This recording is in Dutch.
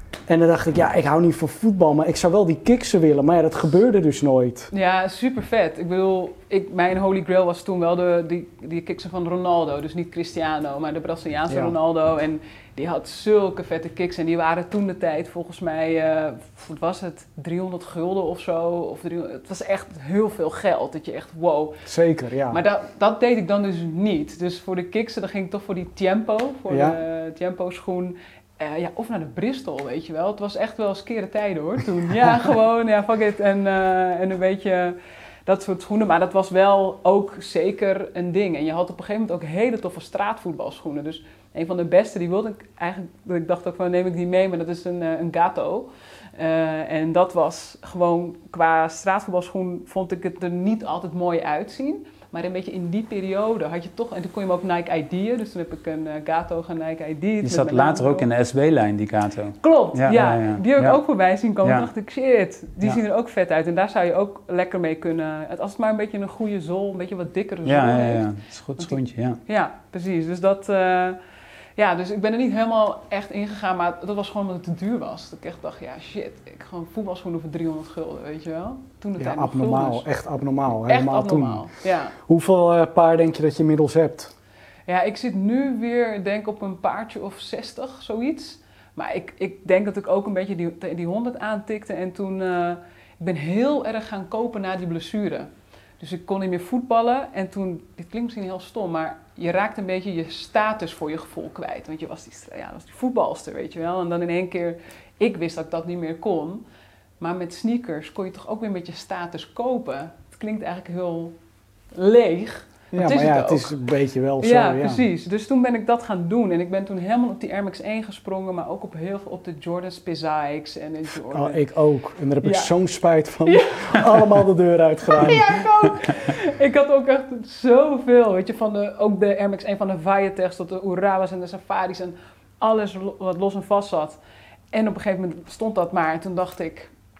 En dan dacht ik, ja, ik hou niet van voetbal, maar ik zou wel die kiksen willen. Maar ja, dat gebeurde dus nooit. ja, super vet. Ik bedoel, ik, mijn holy grail was toen wel de, die, die kiksen van Ronaldo. Dus niet Cristiano, maar de Braziliaanse Ja. Ronaldo. En die had zulke vette kicks. En die waren toen de tijd volgens mij, eh, wat was het, 300 gulden of zo. Of 300, het was echt heel veel geld. Dat je echt, wow. Zeker, ja. Maar dat, dat deed ik dan dus niet. Dus voor de kiksen, dan ging ik toch voor die Tempo. Voor Ja. de Tempo schoen. Eh, ja, of naar de Bristol, weet je wel. Het was echt wel skere tijden hoor, toen. Ja, gewoon, ja, fuck it. En, eh, en een beetje dat soort schoenen. Maar dat was wel ook zeker een ding. En je had op een gegeven moment ook hele toffe straatvoetbalschoenen. Dus een van de beste, die wilde ik eigenlijk... Ik dacht ook van, neem ik die mee, maar dat is een, eh, een Gato. En dat was gewoon, qua straatvoetbalschoen vond ik het er niet altijd mooi uitzien. Maar een beetje in die periode had je toch, en toen kon je hem ook Nike ID'en. Dus toen heb ik een uh, Gato gaan Nike ID. Die zat later ook in de SB-lijn, die Gato. Klopt, ja. ja, ja die heb ik ook voorbij zien komen. Ja. Toen dacht ik, shit, die zien er ook vet uit. En daar zou je ook lekker mee kunnen. Als het maar een beetje een goede zool, een beetje wat dikkere zool Ja, ja, heeft. ja. Dat is een goed schoentje, ja. Ja, precies. Dus dat... eh, ja, dus ik ben er niet helemaal echt ingegaan, maar dat was gewoon omdat het te duur was. Dat ik echt dacht, ja shit, ik gewoon voetbalschoenen voor 300 gulden, weet je wel. Toen de Ja, tijd abnormaal. Echt abnormaal. Echt Helemaal abnormaal, toen. ja. Hoeveel eh, paar denk je dat je inmiddels hebt? Ja, ik zit nu weer, denk ik, op een paardje of 60, zoiets. Maar ik, ik denk dat ik ook een beetje die, die 100 aantikte. En toen, eh, ik ben heel erg gaan kopen na die blessure. Dus ik kon niet meer voetballen. En toen, dit klinkt misschien heel stom, maar je raakt een beetje je status voor je gevoel kwijt. Want je was die, ja, was die voetbalster, weet je wel. En dan in één keer, ik wist dat ik dat niet meer kon. Maar met sneakers kon je toch ook weer een beetje status kopen. Het klinkt eigenlijk heel leeg. Ja, Het is maar ja, het is een beetje wel zo. Ja, Ja, precies. Dus toen ben ik dat gaan doen. En ik ben toen helemaal op die Air Max 1 gesprongen, maar ook op heel veel op de Jordan Spezics en de Jordan. Oh, ik ook. En daar heb ik Ja. zo'n spijt van. Allemaal de deur uitgedaan. Ja, ik ook. ik had ook echt zoveel, weet je, van de, ook de Air Max 1 van de Viatex tot de Urawas en de Safaris en alles wat los en vast zat. En op een gegeven moment stond dat maar en toen dacht ik,